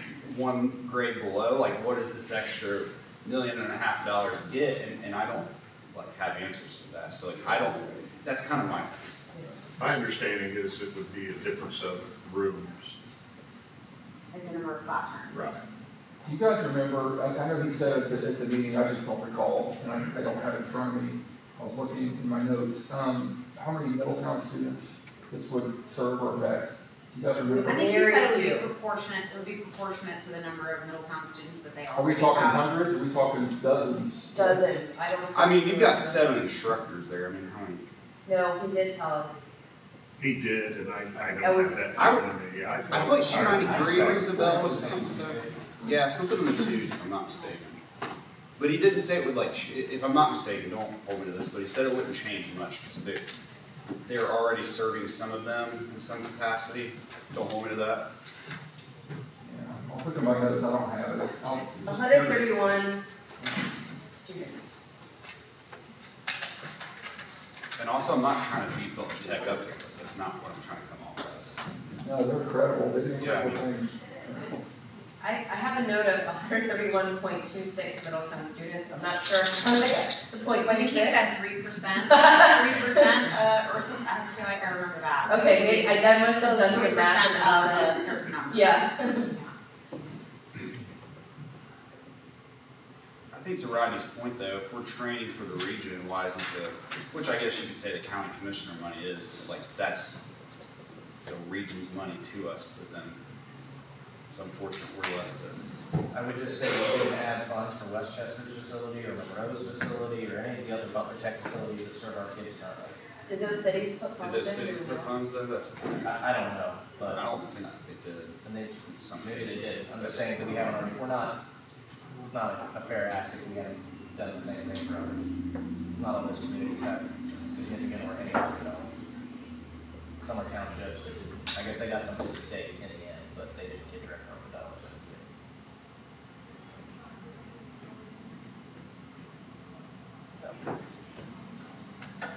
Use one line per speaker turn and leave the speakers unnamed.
one grade below? Like, what does this extra million and a half dollars get? And, and I don't like have answers for that. So like, I don't, that's kind of my,
My understanding is it would be a difference of rooms.
like the number of classrooms.
Do you guys remember, I, I know he said at the, at the meeting, I just don't recall, and I, I don't have it in front of me, I was looking in my notes, um, how many Middletown students this would serve or affect? Do You guys
I
remember,
think he said it would
Very
be
few.
proportionate, it would be proportionate to the number of Middletown students that they
are we
already have.
talking hundreds, are we talking dozens?
Dozens, I don't.
I mean, you've got seven instructors there. I mean, how many?
No, he did tell us.
He did, and I, I
Oh,
don't have that. in
I
front of me. I
I
thought
feel like
it
she
was-
might agree, Isabel, was it something that? Yeah, something in the twos, if I'm not mistaken. But he didn't say it would like, ch- if I'm not mistaken, don't hold me to this, but he said it wouldn't change much, because they, they're already serving some of them in some capacity. Don't hold me to that.
Yeah, I'll look in my notes, I don't have it, I'll,
hundred thirty-one students.
And also, I'm not trying to beat Butler Tech up here, but that's not what I'm trying to come off as.
no, they're incredible, they do
Yeah, I
incredible things.
I, I have a note of hundred thirty-one point two six Middletown students, I'm not sure how they get the point
I
two
think he
six.
said three percent, three percent, uh, or something, I feel like I remember that.
Okay, maybe, I done must have done
Three
some
percent
math.
of a certain number.
Yeah.
I think to Rodney's point though, if we're training for the region, why isn't the, which I guess you could say the county commissioner money is, like, that's the region's money to us, but then it's unfortunate we're left to.
I would just say we didn't add funds to Westchester's facility or Monroe's facility or any of the other Butler Tech facilities that serve our kids currently.
Did those cities put
Did
funds in?
those cities put funds though? That's, the thing. I
I, I don't know,
I
but,
don't think they did
and they,
in some
maybe they
cases.
did, I'm just saying that we haven't already, we're not, it's not a fair ask if we haven't done the same thing for other, not all those communities have significant or any, you know, some are townships, I guess they got something to state, and